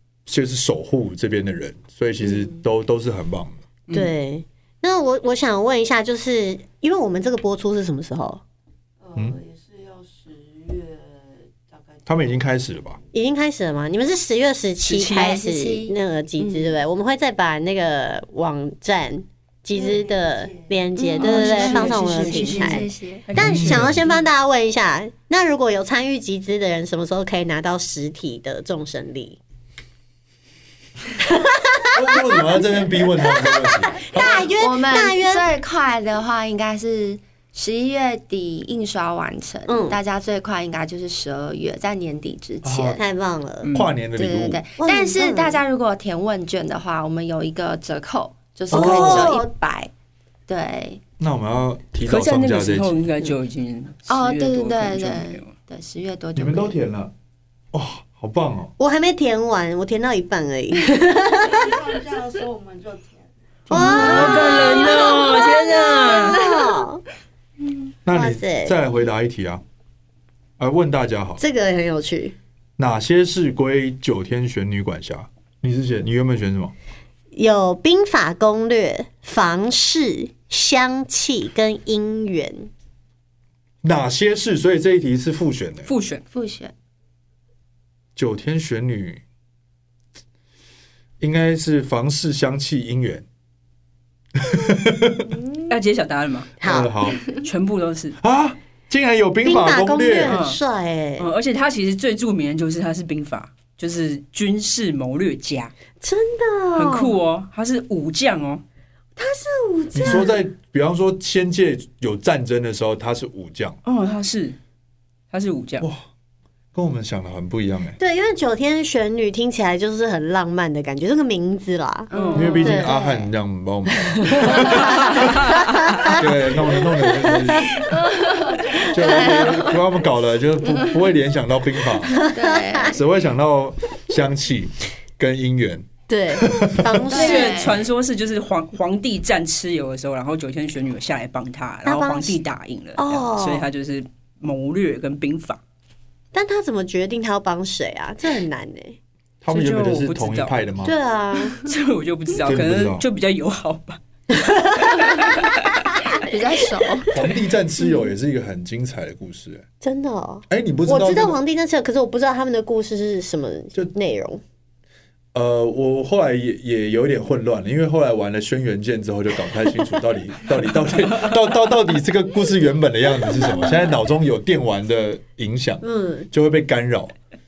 就是守护这边的人，所以其实都、都是很棒的。对。那我我想问一下，就是因为我们这个播出是什么时候？呃，也是要十月大概。嗯他们已经开始了吧？已经开始了吗？你们是十月十七啊17开始17那个集资，对不对？我们会再把那个网站集资的链接，嗯对对哦谢对，谢放上我们的谢谢平谢谢台。谢。嗯嗯但想要先帮大家问一下，那如果有参与集资的人，什么时候可以拿到实体的众神力？为为什么要这边逼问他们这个问题？大约我们大约最快的话应该是十一月底印刷完成，嗯大家最快应该就是十二月，在年底之前。哦太棒了，嗯跨年的礼对对物对，哇但很是棒大家如果填问卷的话，我们有一个折扣，就是可以折一哦百。对那我们要提可早上是在那架个这一时候集。应该就已经哦10月多对对可能就对没有了对，十月多你久没们有？都填了，哇、好棒哦！我还没填完，我填到一半而已。放假的时候我们就填。好哇，感人哦！天哪！那哇你塞再来回答一题啊，呃，问大家好，这个很有趣。哪些是归九天玄女管辖？你是选你原本选什么？有兵法攻略、房事、香气跟姻缘。哪些是？所以这一题是复选的。复选复选九天玄女应该是房事香气姻缘。要揭晓答案吗？好，呃好全部都是。啊，竟然有兵兵法法攻攻略略很帅哎、嗯，而且他其实最著名的就是他是兵法，就是军事谋略家，真的很酷哦。他是武将哦，你说在比方说仙界有战争的时候，他是武将，哦，他是他是武将。哇跟我们想的很不一样哎、对，因为九天玄女听起来就是很浪漫的感觉，这个名字啦，嗯因为毕竟对阿汉这样 帮我们，对，弄得弄的就是就就把我们搞了， 就是不不会联想到兵法，对，只会想到香气跟姻缘。对，房对这事个传说是就是皇皇帝战蚩尤的时候，然后九天玄女有下来帮他，然后皇帝打赢了，哦这样所以他就是谋略跟兵法。 但他怎么决定他要帮谁啊？这很难哎、他们原本就是这就我不知道同一派的吗？对啊，这个我就不知道，真可的不知道能就比较友好吧。 比较熟。皇帝战蚩尤也是一个很精彩的故事、欸。真的哦、哎、你不知道、我那知道个皇帝那时候，可是我不知道他们的故事是什么就内容。呃，我后来也也有点混乱了，因为后来玩了《轩辕剑》之后，就搞不太清楚到底到底到底到到到底这个故事原本的样子是什么。现在脑中有电玩的影响， 嗯，就会被干扰。